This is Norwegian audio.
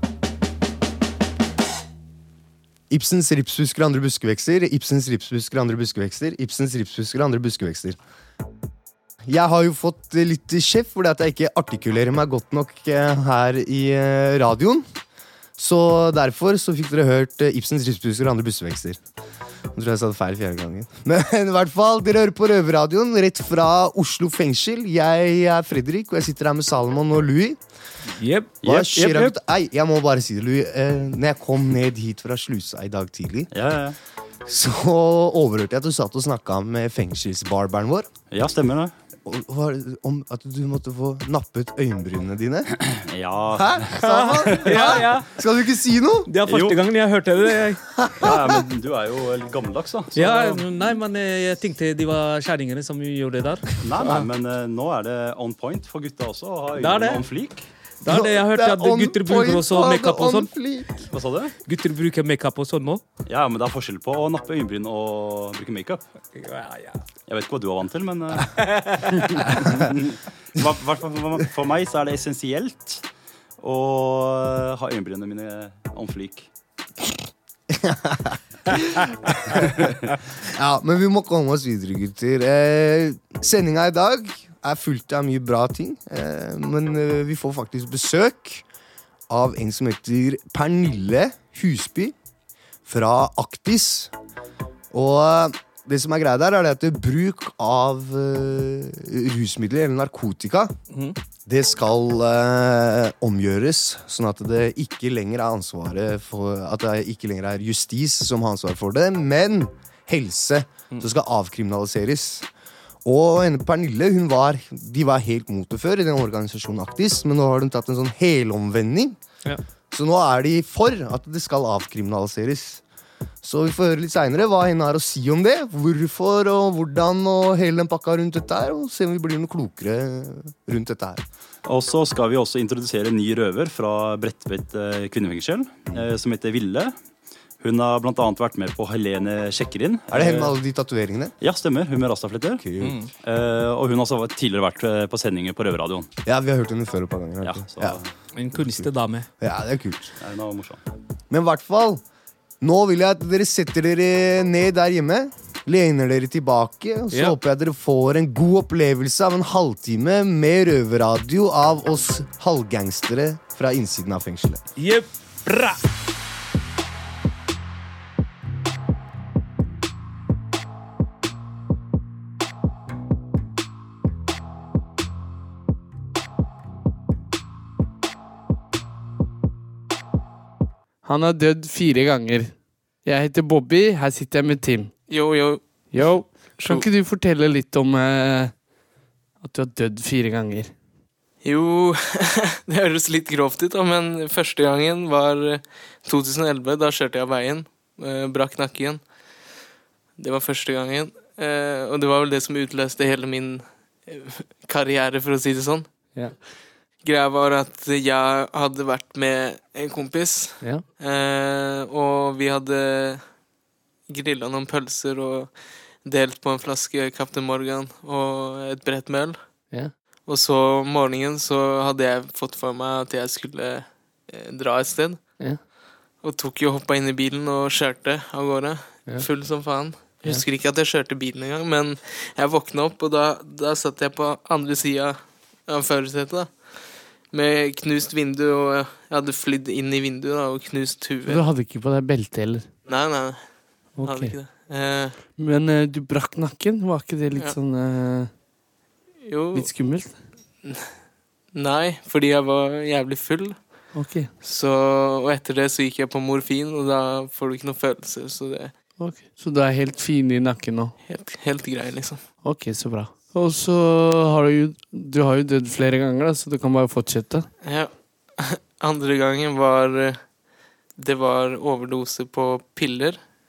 Ibsens ripsbusker og andre buskevekster. Ibsens ripsbusker og andre buskevekster. Ibsens ripsbusker og andre buskevekster. Jeg har jo fått litt kjeft fordi at jeg ikke artikulerer meg godt nok eh, her i eh, radioen. Så derfor så fikk dere hørt eh, Ibsens ripsbusker og andre buskevekster. Nå tror jeg jeg sa det feil fjerde gangen. Men i hvert fall, dere hører på Røverradioen rett fra Oslo fengsel. Jeg er Fredrik, og jeg sitter her med Salomon og Louis. Yep, yep, jepp, jepp. gutta? Jeg må bare si det, Louis. Eh, når jeg kom ned hit fra slusa i dag tidlig, ja, ja. så overhørte jeg at du satt og snakka med fengselsbarberen vår. ja, stemmer det. Om at du måtte få nappet øyenbrynene dine. Ja, Hæ? Ja, ja. Skal du ikke si noe? Det er første gangen jeg hørte det. Jeg. ja, men du er jo litt gammeldags, da. Så, Ja, nei, men jeg tenkte de var kjerringene som gjorde det der. nei, nei, men eh, nå er det on point for gutta også å ha øynene on fleak. Det er det jeg hørte at gutter bruker også makeup og sånn. Hva sa du? Gutter bruker makeup og sånn nå. Ja, men det er forskjell på å nappe øyenbryn og bruke makeup. Ja, ja. Jeg vet ikke hva du er vant til, men eh, for, for meg så er det essensielt å ha øyenbrynene mine on fleak. Ja, men vi må komme oss videre, gutter. Eh, Sendinga i dag er fullt av mye bra ting. Eh, men eh, vi får faktisk besøk av en som heter Pernille Husby fra Aktis. Og eh, det som er greia der, er det at bruk av rusmidler eller narkotika det skal eh, omgjøres, sånn at det ikke lenger er ansvaret for At det ikke lenger er justis som har ansvar for det, men helse som skal avkriminaliseres. Og Pernille hun var, de var helt mot det før i den organisasjonen Aktis, men nå har de tatt en sånn helomvending. Ja. Så nå er de for at det skal avkriminaliseres. Så vi får høre litt seinere hva henne har å si om det. Hvorfor og hvordan og hele den pakka rundt dette her. Og se om vi blir noe klokere rundt dette her. Og så skal vi også introdusere en ny røver fra Bredtvet eh, kvinnefengsel, eh, som heter Ville. Hun har annet vært med på Helene sjekker inn. Er det henne med alle de tatoveringene? Ja, stemmer. Hun med rastafletter. Mm. Uh, og hun har også tidligere vært eh, på sendinger på Røverradioen. Ja, vi har hørt henne før et par ganger. Ja, ja. En kunstig dame. ja, det er kult. Ja, det er morsom. Men i hvert fall, nå vil jeg at dere setter dere ned der hjemme. Lener dere tilbake, og så Ja. håper jeg dere får en god opplevelse av en halvtime med røverradio av oss halvgangstere fra innsiden av fengselet. Jepp. Han har dødd fire ganger. Jeg heter Bobby, her sitter jeg med Tim. Jo, jo. Yo, kan ikke du fortelle litt om eh, at du har dødd fire ganger? Jo, det høres litt grovt ut, da, men første gangen var eh, 2011. Da kjørte jeg av veien. eh, Brakk nakken. Det var første gangen. eh, Og det var vel det som utløste hele min eh, karriere, for å si det sånn. Ja. Greia var at jeg hadde vært med en kompis, Ja. eh, og vi hadde grilla noen pølser og delt på en flaske Captain Morgan og et brett med øl. Ja. Og så om morgenen så hadde jeg fått for meg at jeg skulle eh, dra et sted. Ja. Og tok jo hoppa inn i bilen og kjørte av gårde. Full som faen. Jeg husker ikke at jeg kjørte bilen engang, men jeg våkna opp, og da, da satt jeg på andre sida av førersetet. Med knust vindu, og jeg hadde flydd inn i vinduet da, og knust huet. Du hadde ikke på deg belte heller? Nei, nei, Ok. hadde ikke det. Eh, Men eh, du brakk nakken, var ikke det litt Ja. sånn eh, jo Litt skummelt? Nei, fordi jeg var jævlig full. Ok, Så, og etter det så gikk jeg på morfin, og da får du ikke noe følelser. Så det er ok. Så du er helt fin i nakken nå? helt, helt grei, liksom. Ok, så bra. Og så har du jo Du har jo dødd flere ganger, da, så du kan bare fortsette. Ja. Andre gangen var eh, Det var overdose på piller.